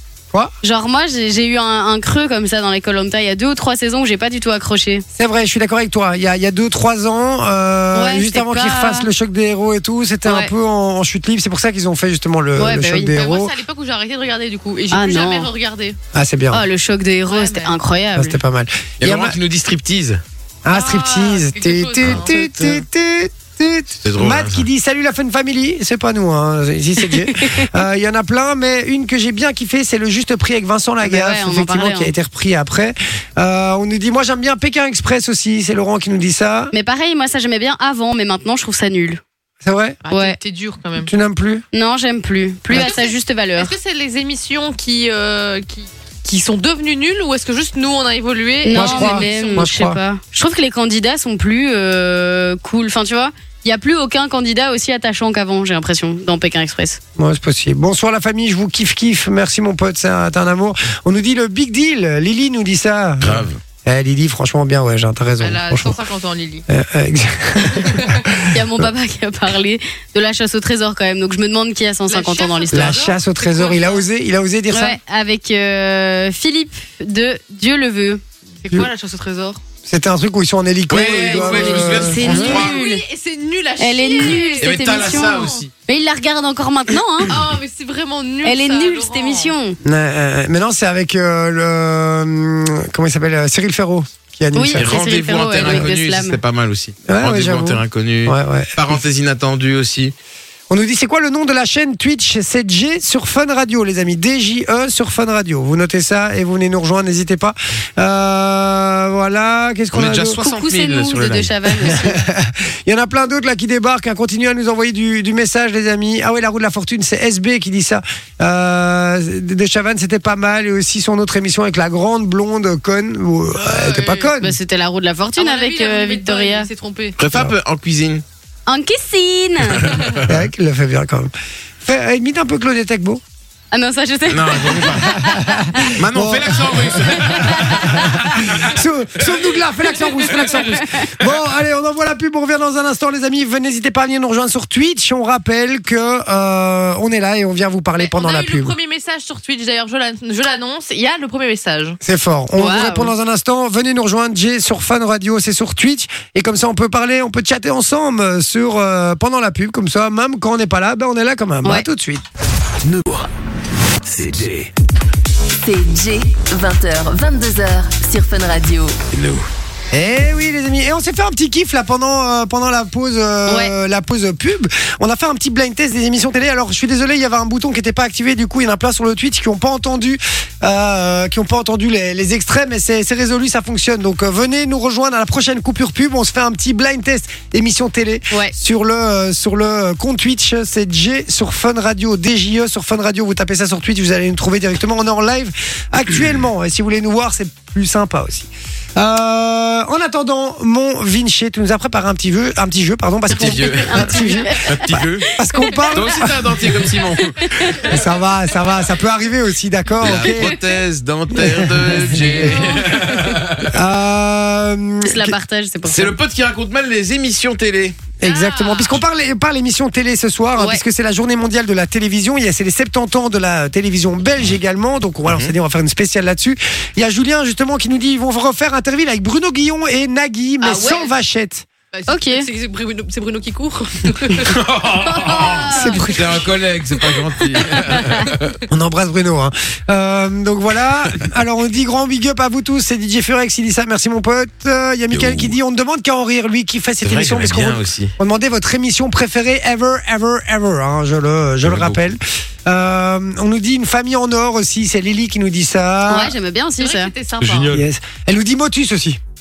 Quoi Genre, moi, j'ai j'ai eu un, un creux comme ça dans les Colanta. Il y a deux ou trois saisons où j'ai pas du tout accroché. C'est vrai, je suis d'accord avec toi. Il y a, il y a deux, trois ans, euh, Ouais, juste c'était avant pas- qu'ils refassent le choc des héros et tout, c'était un Ouais. peu en, en chute libre. C'est pour ça qu'ils ont fait justement le, Ouais, le bah choc oui. des Mais moi, héros. c'est à l'époque où j'ai arrêté de regarder du coup. Et j'ai Ah, plus non. jamais regardé. Ah, c'est bien. Oh, le choc des héros, Ouais, c'était mais- Ah, incroyable. c'était pas mal. Il y a ma- vraiment qui nous dit striptease. Ah, Ah, striptease. quelque Tu, chose, tu, hein. tu, tu, tu, tu. C'est drôle, Matt hein, qui ça. dit salut la fun family, c'est pas nous, hein. ici c'est Jay. Euh, Il y en a plein, mais une que j'ai bien kiffé, c'est le juste prix avec Vincent Lagaffe, Ah, bah ouais, on en effectivement, parlait, qui a hein. été repris après. Euh, on nous dit, moi j'aime bien Pékin Express aussi, c'est Laurent qui nous dit ça. Mais pareil, moi, ça j'aimais bien avant, mais maintenant, je trouve ça nul. C'est vrai Ah, t'es- Ouais. T'es dur quand même. Tu n'aimes plus Non, j'aime plus. Plus Est-ce à que sa c'est- juste valeur. Est-ce que c'est les émissions qui, euh, qui, qui sont devenues nulles ou est-ce que juste nous on a évolué Non, Moi, je crois. mais même, Moi, je je sais crois. pas. Je trouve que les candidats sont plus euh, cool. Enfin, tu vois, il y a plus aucun candidat aussi attachant qu'avant, j'ai l'impression, dans Pékin Express. Ouais, c'est possible. Bonsoir la famille, je vous kiffe kiffe. Merci mon pote, c'est un, t'es un amour. On nous dit le big deal. Lily nous dit ça. Grave. Eh, Lily, franchement bien, ouais, j'ai t'as raison. Elle a franchement. 150 ans, Lily. Euh, euh, Il y a mon papa qui a parlé de la chasse au trésor quand même, donc je me demande qui a 150 ans dans chasse au l'histoire. la chasse au trésor, il a osé, il a osé dire ça. Ouais, avec euh, Philippe de Dieu le veut. C'est quoi la chasse au trésor C'était un truc où ils sont en hélico. Ouais, ils doivent, ouais, je me souviens de euh, C'est France nul. trois. Nul. Ah et c'est nul à chier. Elle est nulle Il y avait cette Thalassa émission. aussi. Mais il la regarde encore maintenant. Hein. Ah, mais c'est vraiment nul. Elle est ça, nulle Laurent. cette émission. euh, euh, maintenant, c'est avec euh, le. hum, Comment il s'appelle euh, Cyril Ferraud qui anime Oui. ça. Et c'est Cyril Rendez-vous Ferraud en terre avec inconnue, Beslam. c'était pas mal aussi. Ouais, ouais, Rendez-vous en j'avoue. terre inconnue. Ouais, ouais. Parenthèse inattendue aussi. On nous dit c'est quoi le nom de la chaîne Twitch C'est J sur Fun Radio, les amis. DJE sur Fun Radio. Vous notez ça et vous venez nous rejoindre, n'hésitez pas. Euh, voilà, qu'est-ce qu'on On a est déjà d'autre 60 Coucou, c'est 000 nous sur de le De live. Chavannes aussi. Il y en a plein d'autres là qui débarquent. hein. Continuez à nous envoyer du, du message, les amis. Ah ouais, la roue de la fortune, c'est SB qui dit ça. Euh, de Chavannes, c'était pas mal. Et aussi son autre émission avec la grande blonde conne. ou- Elle était pas conne. Bah, C'était la roue de la À fortune Ah, mon avis, avec il euh, a voulu mettre dedans, Victoria. Il s'est trompé. Préfère en cuisine. En cuisine C'est vrai qu'il le fait bien quand même. Fait, imite un peu Claudette Agbo. Ah non, ça je sais. Non, je ne pas. Manon, Bon. fais l'accent russe. Sau- Sauve-nous de là, fais l'accent rouge, fais l'accent rouge. Bon, allez, on envoie la pub, on revient dans un instant, les amis. Venez, n'hésitez pas à venir nous rejoindre sur Twitch. On rappelle que euh, on est là et on vient vous parler Mais pendant on a la eu pub. le premier message sur Twitch, d'ailleurs, je l'an- je l'annonce. Il y a le premier message. C'est fort. On vous Waouh. répond dans un instant. Venez nous rejoindre, Jay, sur Fan Radio, c'est sur Twitch. Et comme ça, on peut parler, on peut chatter ensemble euh, sur, euh, pendant la pub. Comme ça, même quand on n'est pas là, ben, on est là quand même. À Ouais. tout de suite. C'est Jay. C'est Jay, 20h, 22h sur Fun Radio. Eh oui les amis, et on s'est fait un petit kiff là pendant euh, pendant la pause euh, la pause pub. On a fait un petit blind test des émissions télé. Alors je suis désolé, il y avait un bouton qui n'était pas activé. Du coup, il y en a plein sur le Twitch qui n'ont pas entendu euh, qui ont pas entendu les, les extraits, mais c'est c'est résolu, ça fonctionne. Donc euh, venez nous rejoindre à la prochaine coupure pub. On se fait un petit blind test émission télé Ouais. sur le euh, sur le compte Twitch, c'est J sur Fun Radio, DJE sur Fun Radio. Vous tapez ça sur Twitch, vous allez nous trouver directement. On est en live actuellement. Et si vous voulez nous voir, c'est plus sympa aussi. Euh, en attendant, mon Vinci, tu nous as préparé un petit jeu, un petit jeu, pardon, parce Petit qu'on vieux. un petit jeu, Un petit peu. parce qu'on Toi parle. aussi, t'as un dentier comme Simon. Ça va, ça va, ça peut arriver aussi, d'accord. La ok. prothèse dentaire de Jay. Euh, Je la partage, c'est pour ça. C'est le pote qui raconte mal les émissions télé. Exactement, puisqu'on parle, parle émission télé ce soir, hein, Ouais. puisque c'est la journée mondiale de la télévision, il y a c'est les 70 ans de la télévision belge également, donc on Mhm. va, alors, c'est-à-dire, on va faire une spéciale là-dessus. Il y a Julien justement qui nous dit ils vont refaire interview avec Bruno Guillon et Nagui, mais Ah ouais sans vachette. Bah, Ok. c'est- C'est c'est Bruno, c'est Bruno qui court. C'est Bruno. C'est un collègue, c'est pas gentil. On embrasse Bruno. hein. Euh, donc voilà. Alors on dit grand big up à vous tous. C'est DJ Furex qui dit ça. Merci mon pote. Euh, Il y a Michael Yo. qui dit on ne demande qu'à en rire lui qui fait cette vrai émission qu'il y en a qu'on bien aussi. on demandait votre émission préférée ever ever ever. hein. je le je le J'aime rappelle. Euh, on nous dit une famille en or aussi. C'est Lily qui nous dit ça. Ah. Ouais, j'aimais bien C'est aussi vrai ça. que c'était sympa. Yes. Elle nous dit Motus aussi.